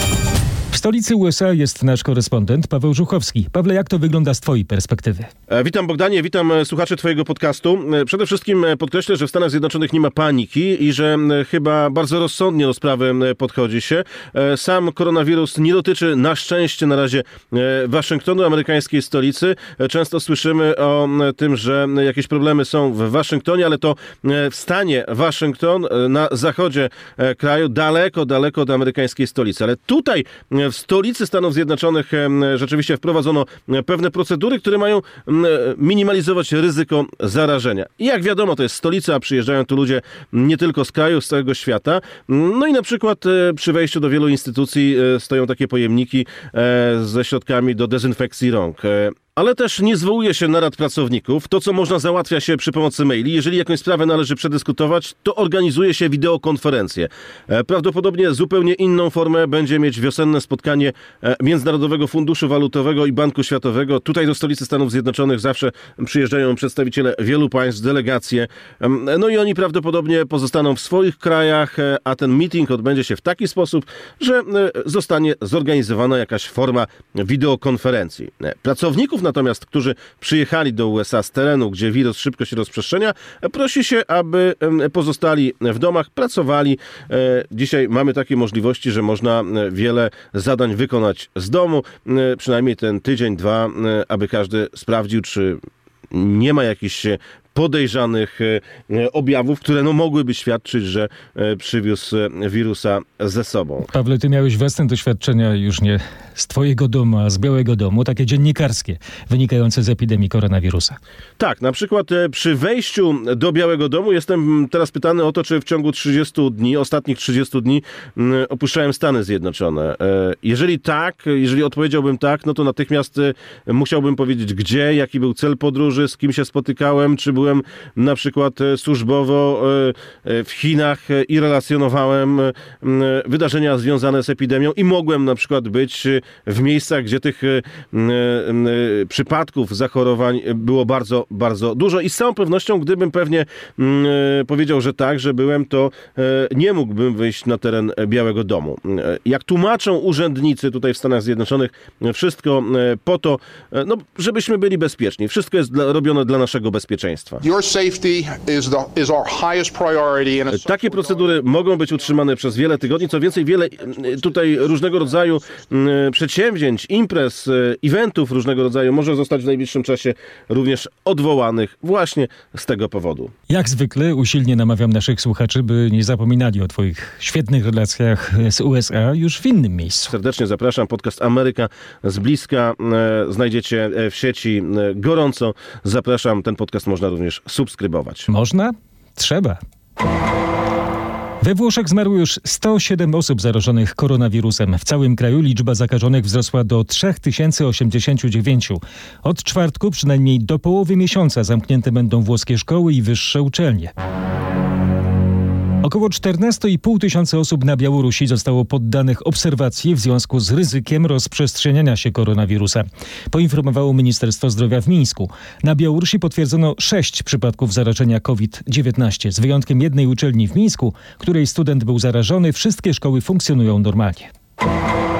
Stolicy USA jest nasz korespondent Paweł Żuchowski. Pawle, jak to wygląda z Twojej perspektywy? E, Witam Bogdanie, witam e, słuchaczy Twojego podcastu. E, Przede wszystkim podkreślę, że w Stanach Zjednoczonych nie ma paniki i że chyba bardzo rozsądnie do sprawy podchodzi się. Sam koronawirus nie dotyczy na szczęście na razie Waszyngtonu, amerykańskiej stolicy. Często słyszymy o tym, że jakieś problemy są w Waszyngtonie, ale to w stanie Waszyngton na zachodzie kraju, daleko, daleko od amerykańskiej stolicy. Ale tutaj w stolicy Stanów Zjednoczonych rzeczywiście wprowadzono pewne procedury, które mają minimalizować ryzyko zarażenia. I jak wiadomo, to jest stolica, a przyjeżdżają tu ludzie nie tylko z kraju, z całego świata. No i na przykład e, przy wejściu do wielu instytucji e, stoją takie pojemniki e, ze środkami do dezynfekcji rąk. Ale też nie zwołuje się narad pracowników. To, co można załatwia się przy pomocy maili. Jeżeli jakąś sprawę należy przedyskutować, to organizuje się wideokonferencję. E, Prawdopodobnie zupełnie inną formę będzie mieć wiosenne spotkanie e, Międzynarodowego Funduszu Walutowego i Banku Światowego. Tutaj do stolicy Stanów Zjednoczonych zawsze przyjeżdżają przedstawiciele wielu państw, delegacje. No i oni prawdopodobnie pozostaną w swoich krajach, e, a ten meeting odbędzie się w taki sposób, że zostanie zorganizowana jakaś forma wideokonferencji. Pracowników natomiast, którzy przyjechali do USA z terenu, gdzie wirus szybko się rozprzestrzenia, prosi się, aby pozostali w domach, pracowali. E, Dzisiaj mamy takie możliwości, że można e, wiele zadań wykonać z domu, e, przynajmniej ten tydzień, dwa, aby każdy sprawdził, czy nie ma jakichś podejrzanych e, objawów, które no mogłyby świadczyć, że e, przywiózł e, wirusa ze sobą. Pawle, ty miałeś własne doświadczenia już nie z twojego domu, a z Białego Domu, takie dziennikarskie, wynikające z epidemii koronawirusa. Tak, na przykład e, przy wejściu do Białego Domu jestem teraz pytany o to, czy w ciągu 30 dni, ostatnich 30 dni m, opuszczałem Stany Zjednoczone. E, Jeżeli tak, jeżeli odpowiedziałbym tak, no to natychmiast e, musiałbym powiedzieć gdzie, jaki był cel podróży, z kim się spotykałem, czy byłem na przykład e, służbowo e, e, w Chinach i relacjonowałem wydarzenia związane z epidemią i mogłem na przykład być w miejscach, gdzie tych przypadków zachorowań było bardzo, bardzo dużo i z całą pewnością, gdybym pewnie powiedział, że tak, że byłem, to nie mógłbym wyjść na teren Białego Domu. Jak tłumaczą urzędnicy tutaj w Stanach Zjednoczonych, wszystko po to, no, żebyśmy byli bezpieczni. Wszystko jest dla, robione dla naszego bezpieczeństwa. Your safety is, the, is our highest priority. And it's Takie procedury mogą być utrzymane przez wiele tygodni. Co więcej, wiele mm, tutaj różnego rodzaju mm, przedsięwzięć, imprez, e, eventów różnego rodzaju może zostać w najbliższym czasie również odwołanych właśnie z tego powodu. Jak zwykle usilnie namawiam naszych słuchaczy, by nie zapominali o Twoich świetnych relacjach z USA już w innym miejscu. Serdecznie zapraszam. Podcast Ameryka z bliska e, znajdziecie e, w sieci e, gorąco. Zapraszam. Ten podcast można również subskrybować. Można? Trzeba. We Włoszech zmarło już 107 osób zarażonych koronawirusem. W całym kraju liczba zakażonych wzrosła do 3089. Od czwartku przynajmniej do połowy miesiąca zamknięte będą włoskie szkoły i wyższe uczelnie. Około 14,5 tysiąca osób na Białorusi zostało poddanych obserwacji w związku z ryzykiem rozprzestrzeniania się koronawirusa. Poinformowało Ministerstwo Zdrowia w Mińsku. Na Białorusi potwierdzono sześć przypadków zarażenia COVID-19. Z wyjątkiem jednej uczelni w Mińsku, której student był zarażony, wszystkie szkoły funkcjonują normalnie.